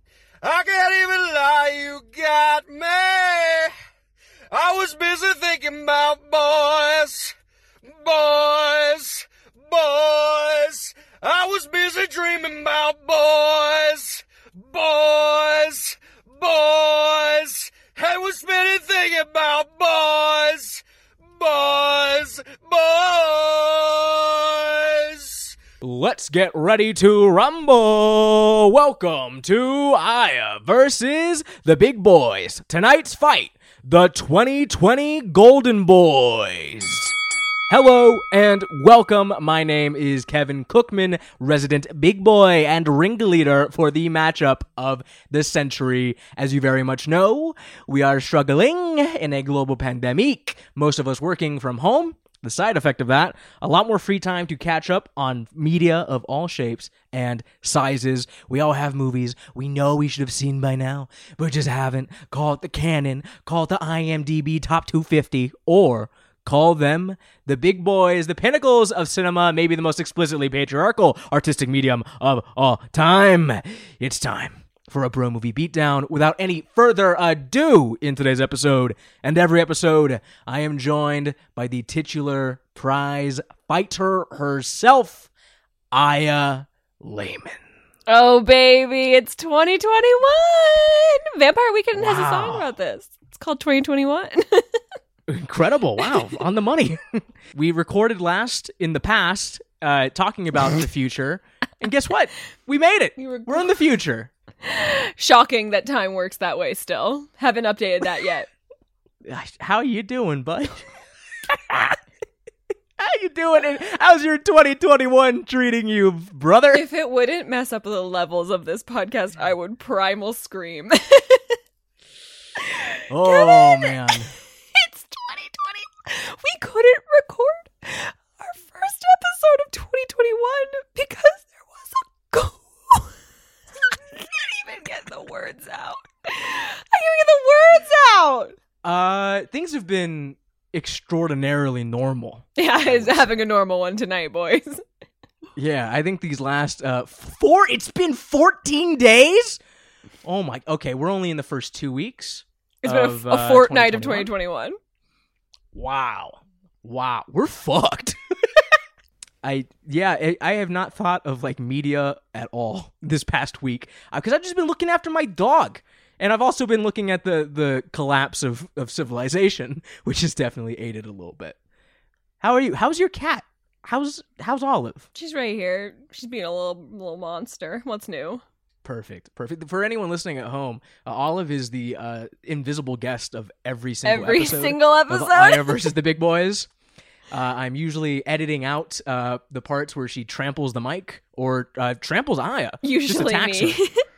I can't even lie, you got me. I was busy thinking about boys, boys, boys. I was busy dreaming about boys, boys, boys. I was busy thinking about boys, boys, boys. Let's get ready to rumble. Welcome to Aya versus the Big Boys. Tonight's fight, the 2020 Golden Boys. Hello and welcome. My name is Kevin Cookman, resident big boy and ringleader for the matchup of the century. As you very much know, we are struggling in a global pandemic, most of us working from home. The side effect of that, a lot more free time to catch up on media of all shapes and sizes. We all have movies we know we should have seen by now, but just haven't. Call it the canon, call it the IMDb top 250, or call them the big boys, the pinnacles of cinema, maybe the most explicitly patriarchal artistic medium of all time. It's time for a bro movie beatdown without any further ado in today's episode. And every episode, I am joined by the titular prize fighter herself, Aya Lehman. Oh baby, it's 2021. Vampire Weekend has a song about this. It's called 2021. Incredible. Wow. On the money. we recorded last in the past, uh, talking about the future. And guess what? We made it. You were- We're in the future. Shocking that time works that way still. Haven't updated that yet. How are you doing, bud? How you doing? And how's your 2021 treating you, brother? if it wouldn't mess up the levels of this podcast, I would primal scream. Oh man. It's 2020. We couldn't record our first episode of 2021 because there was a go. I can't even get the words out. I can't get the words out. Uh things have been extraordinarily normal. Yeah, he's having a normal one tonight, boys. Yeah, I think these last uh four it's been 14 days? Oh my okay, we're only in the first 2 weeks. It's been of, a, a uh, fortnight of 2021. 2021. Wow. Wow. We're fucked. I yeah, I, I have not thought of like media at all this past week uh, because I've just been looking after my dog, and I've also been looking at the the collapse of of civilization, which has definitely aided a little bit. How are you? How's your cat? How's how's Olive? She's right here. She's being a little little monster. What's new? Perfect, perfect. For anyone listening at home, uh, Olive is the uh, invisible guest of every single episode. Every episode single of episode. Aya versus the Big Boys. Uh, I'm usually editing out uh, the parts where she tramples the mic or uh, tramples Aya. just Usually attacks me. her.